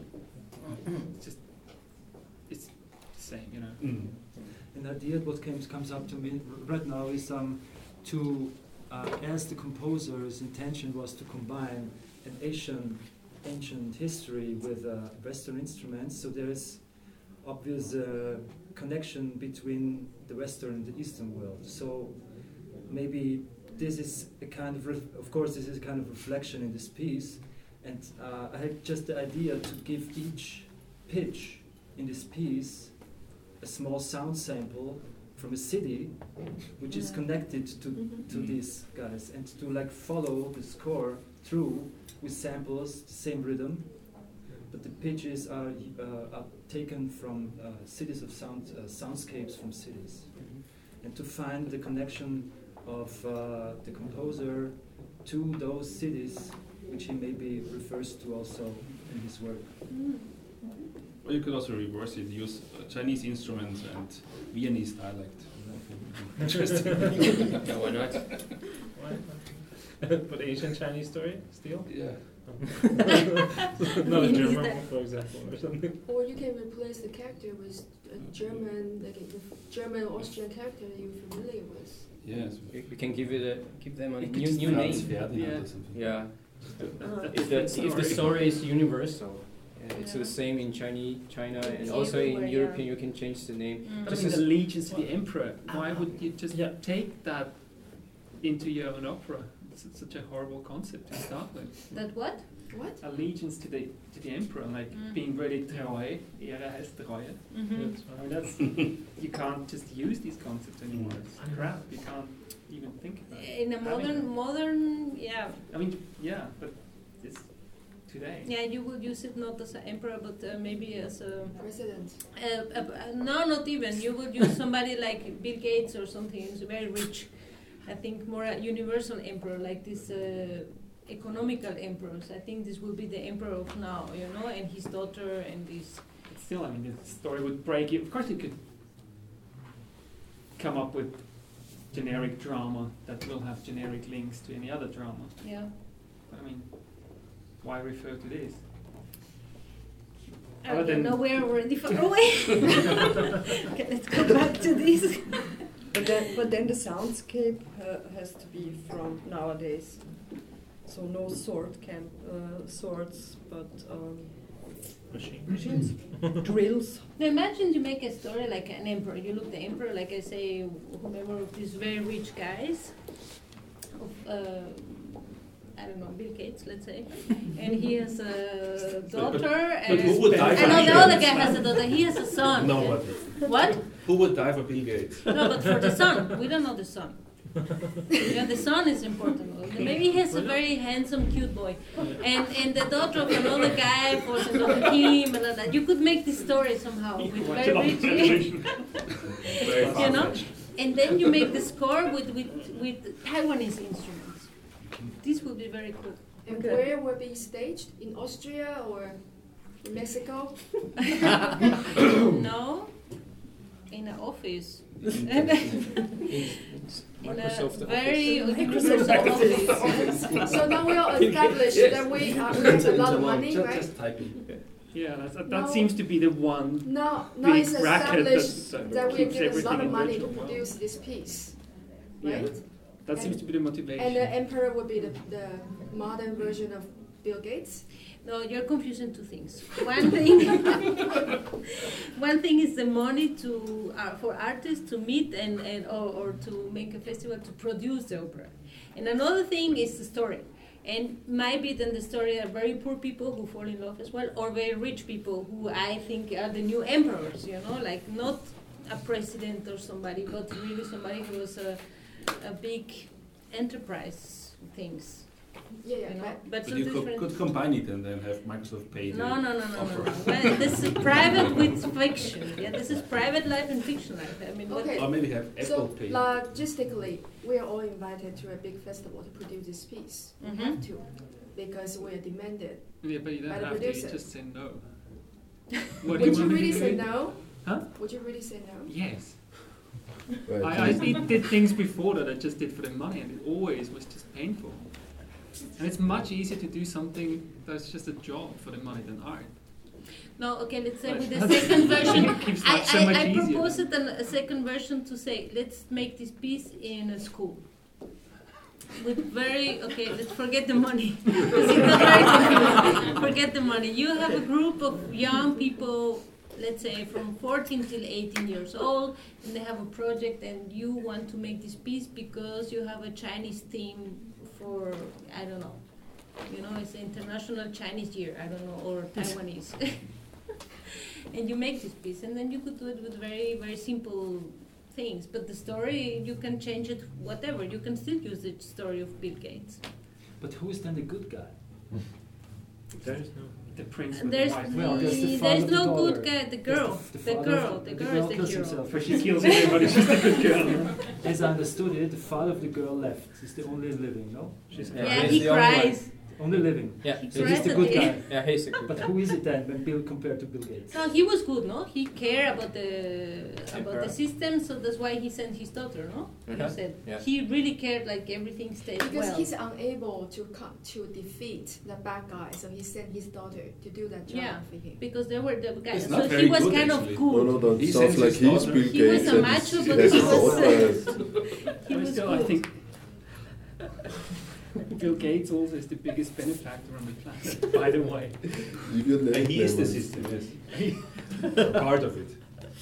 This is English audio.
It's just, it's the same, you know. Mm. An idea what comes comes up to me right now is um, to uh, as the composer's intention was to combine an Asian ancient history with uh, Western instruments. So there is obvious uh, connection between the Western and the Eastern world. So maybe this is a kind of ref- of course this is a kind of reflection in this piece, and uh, I had just the idea to give each pitch in this piece a small sound sample from a city which is Yeah. connected to Mhm. to these guys and to like follow the score through with samples, the same rhythm, but the pitches are, uh, are taken from uh, cities of sound, uh, soundscapes from cities, and to find the connection of uh, the composer to those cities, which he maybe refers to also in his work. Mm. Or you could also reverse it, use uh, Chinese instruments and Viennese dialect. Interesting. Yeah, why not? Why? but Asian Chinese story still? Yeah. not a Is German that- one, for example, or something. Or you can replace the character with a German, like a German Austrian character that you're familiar with. Yes. We, we can give it a give them a You could new just new Franz name. Ferdinand Yeah. or something. Yeah. Uh, That's If the different if the story is universal, uh, it's Yeah. the same in Chinese China and It's also in everywhere, European. yeah. You can change the name. Mm. But This I mean, is- allegiance to the uh, emperor. Why Ah. would you just Yeah. take that into your own opera? It's, it's such a horrible concept to start with. That what? What? Allegiance to the to the emperor, like Mm. being really treu, Ehre heißt Treue. Mm-hmm. I mean, that's you can't just use these concepts anymore. It's crap. You can't even think about it. Eh, In a Having modern, them. modern, yeah, I mean, yeah, but it's today. yeah, you would use it not as an emperor, but uh, maybe as a President. Uh, uh, uh, no, not even. You would use somebody like Bill Gates or something who's very rich. I think more a universal emperor, like this uh, economical emperors. I think this will be the emperor of now, you know, and his daughter and this. But still, I mean, the story would break it. Of course, you could come up with generic drama that will have generic links to any other drama. Yeah. But I mean, why refer to this? Oh, Other yeah, than- no, we're already far away. okay, let's go back to this. But then, but then the soundscape uh, has to be from nowadays. So no sword camp, uh, swords, but um, Machine. machines, drills. Now imagine you make a story like an emperor. You look the emperor, like I say, whomever of these very rich guys, of uh, I don't know, Bill Gates, let's say, and he has a daughter, But and, who would die for and no, the Bill other Gates? guy has a daughter. He has a son. Nobody. What? Who would die for Bill Gates? No, but for the son, we don't know the son. yeah, the son is important. Maybe he has a very handsome, cute boy, and and the daughter of another guy falls in love with him and all that. You could make this story somehow with What very a rich, observation. you know, and then you make the score with with with Taiwanese instruments. This would be very cool. And Okay. where will be staged? In Austria or in Mexico? no, in an office. in a Microsoft very Microsoft Microsoft office. so now we are established that we, are, we have a lot of money, just, right? just type in. Yeah, that's, that No. seems to be the one. Now, now big it's racket established that's, uh, that we are keeps given a everything lot of in money to virtual world. produce this piece, Yeah. right? That seems to be the motivation. And uh, the emperor would be the, the modern version of Bill Gates. No, you're confusing two things. One thing, one thing is the money to uh, for artists to meet and, and or, or to make a festival to produce the opera, and another thing is the story. And maybe then the story are very poor people who fall in love as well, or very rich people who I think are the new emperors. You know, like not a president or somebody, but really somebody who was a, a big enterprise things. Yeah, yeah. You know, But but, But so you different. could, could combine it and then have Microsoft pay the No, no, no, no, no. offer. no. well, this is private with fiction. Yeah, this is private life and fiction life. I mean, Okay. Oh, Or maybe have Apple so pay. logistically, we are all invited to a big festival to produce this piece. what? We have to, because we are demanded. yeah, but you by don't the have to. You producer. just say no. What do Would you you want me to really do? say no? Huh? Would you really say no? Yes. Right. I, I did, did things before that I just did for the money, and it always was just painful. And it's much easier to do something that's just a job for the money than art. No, okay, let's say with the That's- second version. It keeps I, life so I, much I easier. proposed an, a second version to say, let's make this piece in a school. With very, okay, let's forget the money. 'Cause it got very confusing. forget the money. You have a group of young people, let's say from 14 till 18 years old, and they have a project, and you want to make this piece because you have a Chinese theme for, I don't know. You know, it's International Chinese Year, I don't know, or Taiwanese and you make this piece and then you could do it with very very simple things but the story you can change it whatever you can still use the story of bill gates But who is then the good guy? There is no. The prince and with the there's wife. Well, there's the the- father there's of the no good daughter. guy the There's girl the, the f- the father girl of- the the girl girl is the kills hero himself. But she kills everybody, she's a good girl. As I understood it, the father of the girl left. He's the only living, no? She's Yeah, yeah he's he the only one. cries Only living. Yeah, He he's, So he's the Right, good okay. guy. yeah, he's a good But who is it then when Bill compared to Bill Gates? no he was good no he cared about the about Emperor. the system so that's why he sent his daughter no you Mm-hmm. Mhm. said Yeah. he really cared like everything stayed Because well he's unable to come to defeat the bad guy, so he sent his daughter to do that job Yeah. for him. because they were the guys It's so not he very was good, kind actually. of no, good no, that He sounds sends like his he's daughter. Bill He Gates. was a and macho, he's- but has he his was, daughter. he But was still, good I think Bill Gates also is the biggest benefactor on the planet, by the way. You get an And he is the nickname. system, yes. Part of it.